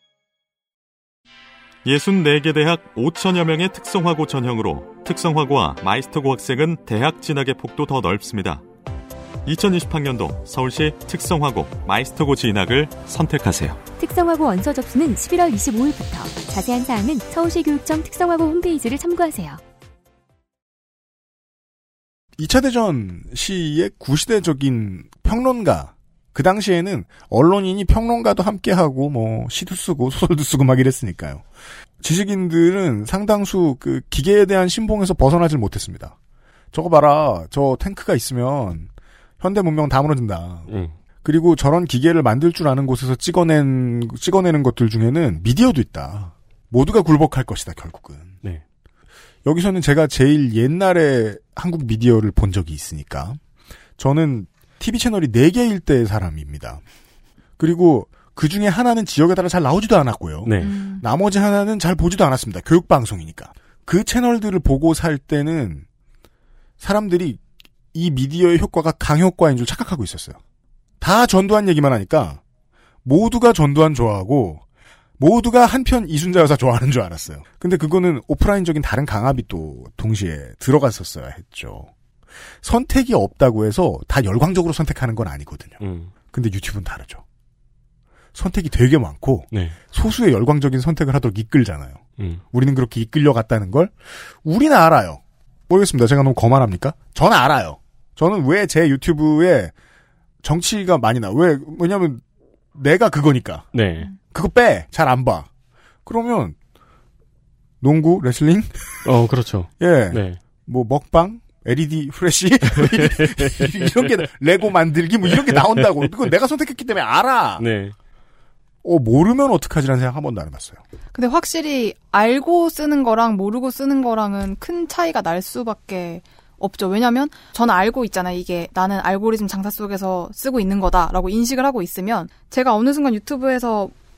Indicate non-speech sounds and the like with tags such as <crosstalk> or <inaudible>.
64개 대학 5천여 명의 특성화고 전형으로 특성화고와 마이스터고 학생은 대학 진학의 폭도 더 넓습니다. 2020학년도 서울시 특성화고 마이스터고 진학을 선택하세요. 특성화고 원서 접수는 11월 25일부터. 자세한 사항은 서울시 교육청 특성화고 홈페이지를 참고하세요. 2차 대전 시의 구시대적인 평론가. 그 당시에는 언론인이 평론가도 함께하고 뭐 시도 쓰고 소설도 쓰고 막 이랬으니까요. 지식인들은 상당수 그 기계에 대한 신봉에서 벗어나질 못했습니다. 저거 봐라. 저 탱크가 있으면 현대 문명 다 무너진다. 음. 그리고 저런 기계를 만들 줄 아는 곳에서 찍어낸 찍어내는 것들 중에는 미디어도 있다. 모두가 굴복할 것이다 결국은. 네. 여기서는 제가 제일 옛날에 한국 미디어를 본 적이 있으니까 저는 TV 채널이 4개일 때의 사람입니다. 그리고 그 중에 하나는 지역에 따라 잘 나오지도 않았고요. 네. 나머지 하나는 잘 보지도 않았습니다. 교육방송이니까. 그 채널들을 보고 살 때는 사람들이 이 미디어의 효과가 강효과인 줄 착각하고 있었어요. 다 전두환 얘기만 하니까 모두가 전두환 좋아하고 모두가 한편 이순자 여사 좋아하는 줄 알았어요. 근데 그거는 오프라인적인 다른 강압이 또 동시에 들어갔었어야 했죠. 선택이 없다고 해서 다 열광적으로 선택하는 건 아니거든요. 음. 근데 유튜브는 다르죠. 선택이 되게 많고 네. 소수의 열광적인 선택을 하도록 이끌잖아요. 음. 우리는 그렇게 이끌려 갔다는 걸 우리는 알아요. 모르겠습니다. 제가 너무 거만합니까? 저는 알아요. 저는 왜 제 유튜브에 정치가 많이 나? 왜 왜냐면 내가 그거니까. 네. 그거 빼. 잘 안 봐. 그러면 농구, 레슬링, 어, 그렇죠. <laughs> 예, 네. 뭐 먹방, LED 프레시 <laughs> 이런 게 레고 만들기 뭐 이런 게 나온다고. 그건 내가 선택했기 때문에 알아. 네. 어 모르면 어떡하지라는 생각 한 번도 안 해봤어요. 근데 확실히 알고 쓰는 거랑 모르고 쓰는 거랑은 큰 차이가 날 수밖에 없죠. 왜냐면 저는 알고 있잖아요. 이게 나는 알고리즘 장사 속에서 쓰고 있는 거다라고 인식을 하고 있으면 제가 어느 순간 유튜브에서